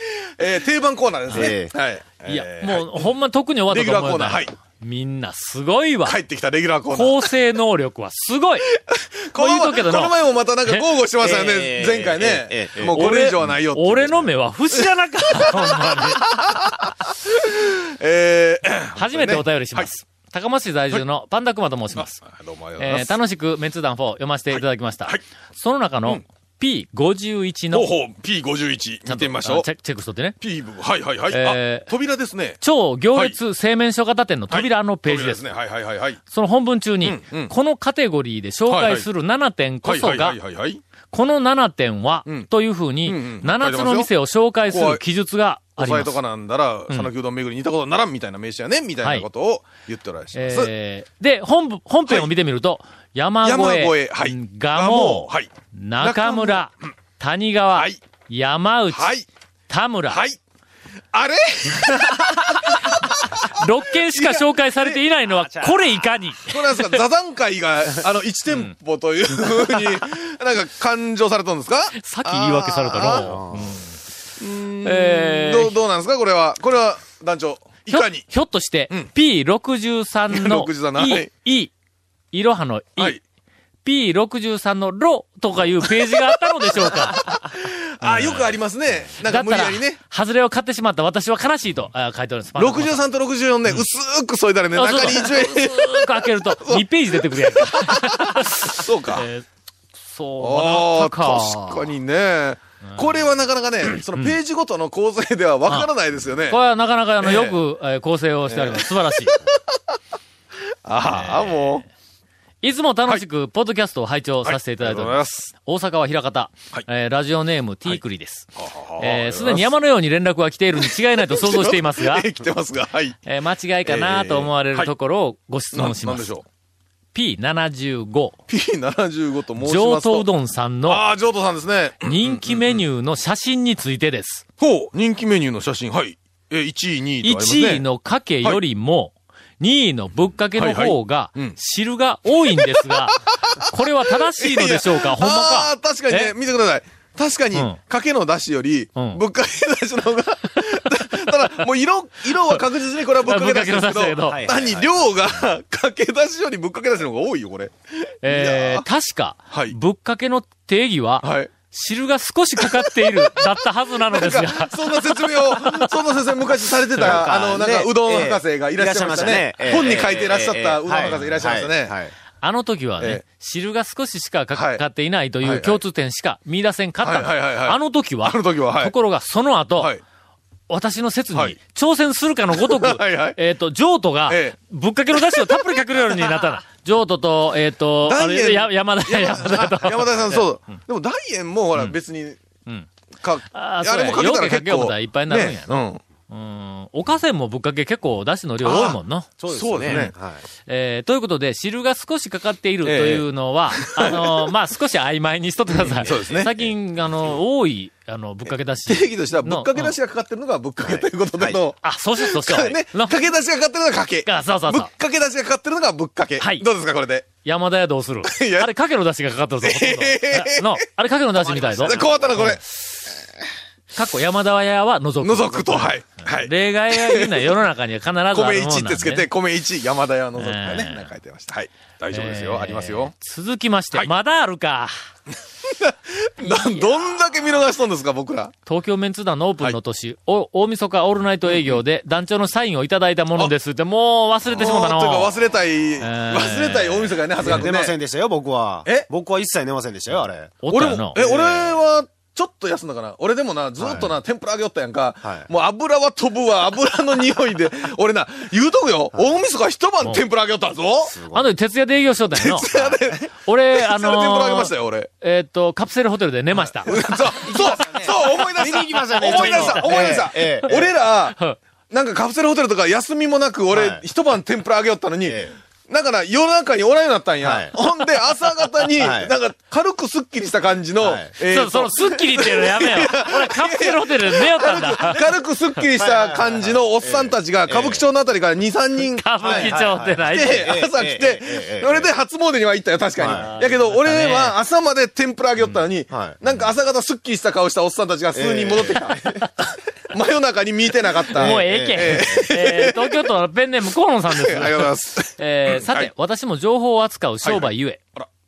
えー、定番コーナーでえすね。はい。 いや、えーもう、ほんま特に終わったと思うよ、ね。レギュラーコーナみんなすごいわ。帰ってきたレギュラーコーナー。構成能力はすごい。こう言うとくけどこなの前もまたなんか豪語してましたよえねえ、前回えねえええ。もう これ以上はないよって俺の目は節じゃなかった。ほん まにえー、初めてお便りします。高松市在住のパンダクマと申します。あどうもありがとうございえまーす。楽しくメンツー団4読ませていただきました。はいはいその中の P51 の、ほうほう、P51 見てみましょうチ。ェチェックしとってね。 P、はいはいはい。えーあ、扉ですね。超行列製麺所型店のはい扉のページ扉です。ね。はいはいはいはい。その本文中に、うんうんこのカテゴリーで紹介する7点こはいそはいがはい、はいはい。この7点は、うんというふううんに、うん7つの店を紹介する記述があおりさまえすと。かなんだら、ん佐野牛丼巡りに似たことにならんみたいな名詞やね、みたいなことを言ってらっしゃいます。えーで、本部、本編を見てみると、山越山え、越え、はい。蒲生、はい。中村、谷川、はい山内、はい。田村、はい。あれ6件しか紹介されていないのは、これいかに。これなんですか、座談会 が、あの、1店舗というふうに、なんか、勘定されたんですかさっき言い訳されたの。うんえーどう、どうなんですかこれは。これは、団長。いひょかに。ひょっとして、ん P63 の 63はいい、い、いろはのい、はい。 P63 のロとかいうページがあったのでしょうかあ、よくありますね。 なんだかっ無た理らやりね。、外れを買ってしまった私は悲しいとあ書いております。 63と64ね、薄く添えたらね、あそう中 そうに一面。薄く開けると、2ページ出てくるやんか。そうか。えーそう、あまあ、だか。確かにね。これはなかな かね、そのページごとの構成ではわからないですよねこ。れはなかなかあの、ええよく、えー構成をしております。素晴らしい。 ああ、もう。いつも楽しく、ポッドキャストを拝聴させていただいております。す。大阪は平方、はいえーラジオネーム T クリです。あえーすでに山のように連絡は来ているに違いないと想像していますが え、来てますが、はい。えー間違いかなと思われえーはるいところをご質問しなまんですし。ょ P75、う。P75 と申し上ます等うと。どんさんのああ、上等さんですね。人気メニューの写真についてです。ほう、人気メニューの写真、はい。え、1位、2位とありますね。 1位のかけよりも、2位のぶっかけの方がはいはいうん、汁が多いんですが、 これは正しいのでしょうかほんまああかー、確かにねえ、見てください。確かにうん、かけの出汁より、うんぶっかけ出汁の方が、 たただ、もう色、色は確実にこれはぶっかけ出汁ですけど、ぶっかけ単に量が、かけ出汁よりぶっかけ出汁の方が多いよ、これ。いえやーー確かはい、ぶっかけの定義は、はい。汁が少しかかっている、だったはずなのなでんす が。か、そんな説明を、そんな説明昔されてた、あの、なんか、うどん博士がいらっしゃいましたね。ええいらっしゃいましたねええ本に書いていらっしゃったうどん博士いらっしゃいましはたね。はいはいあの時はね、ええ汁が少ししかかはかいかっていないとはいいはうい共通点しか見出せんかったの。はいはいはいはいあの時は、あの時ははいところがその後、はい。私の説にはい挑戦するかのごとく、はいはいえっ、と、譲渡がええ、ぶっかけの出汁をたっぷりかけるようになっ たな。譲渡と、えっ、と、あ断言れや 山田、山田と。 山田さん、そう。でも、大円も、ほら、別にん、か、ああーそうやれもかけたようらけか結けよう思った構らいっぱいになるんやねうん。うん。おかせんもぶっかけ結構出汁の量多いもんな。そうですね。はい。えーということで、汁が少しかかっているというの は、あのーまあ、少し曖昧にしとってください。そうですね最近、あの、多い、あの、ぶっかけだし。定義としては、ぶっかけ出し。しがかかってるのがぶっかけということでの、あ、そうしよう、そうしよう。 ね、のかけ出しがかかってるのがかけ。あそうそうそうぶっかけ出しがかかってるのがぶっかけ。はいどうですか、これで。山田屋どうするいやあれ、かけの出汁がかかってるぞ、 ほとんど。の、あれ、かけの出汁みたいぞ。でこうあったらこれ、かっこ山田屋は除く。覗くと、はい。はい。例外がみんな世の中には必ずあるもんなん米で。 1ってつけて、米1、山田屋覗くとかね、えーなんか書いてました。はい。大えー、丈夫ですよ、ありますよ。続きまして、はいまだあるか。などんだけ見逃しとんですか、僕ら。東京メンツ団のオープンの年、お大晦日オールナイト営業で団長のサインをいただいたものですって、もう忘れてしまったな。あーというか、忘れたい、ー忘れたい大晦日やね、長谷川出君ねませんでしたよ、僕は。え僕は一切出ませんでした よ、あれ。おった俺よなも、え、俺は、ちょっと休んだかな。俺でもな、ずっとな、天ぷら揚げよったやんか。はいもう油は 飛ぶわ、油の匂いで。俺な、言うとくよ、大晦日一晩天ぷら揚げよったぞ。あの時徹夜で営業しとったんやの。いやね俺、ああのの天ぷら揚げましたー、よ、俺。えーっと、カプセルホテルで寝ました。 そう、そう、そう、思い出した。見に行きましたね思い出した、ちょっ思とい出した。ええええ俺うん ら、なんかカプセルホテルとか休みもなく、は俺い、一晩天ぷら揚げよったのにえ、だから夜中におらんようになったんはやい。ほんで、朝方 に、はいなんか軽くスッキリした感じのはい、えーそう、その、スッキリっていうのやめよ。俺、カプセルホテルで寝よったんだ。 軽くスッキリした感じのおっさんたちが、歌舞伎町のあたりから2、3人来歌舞伎町でないて、ええ 朝来ええてえ、えそれで初詣には行ったよ、確かはいに。やけど、俺は朝まで天ぷら揚げよったのにんは、いなんか朝方スッキリした顔したおっさんたちが数人戻ってきた。 真夜中に見てなかった。もうええけん。えー東京都のペンネーム河野さんでええあすりが。とうございます。えーさはてい、私も情報を扱う商売ゆえあら、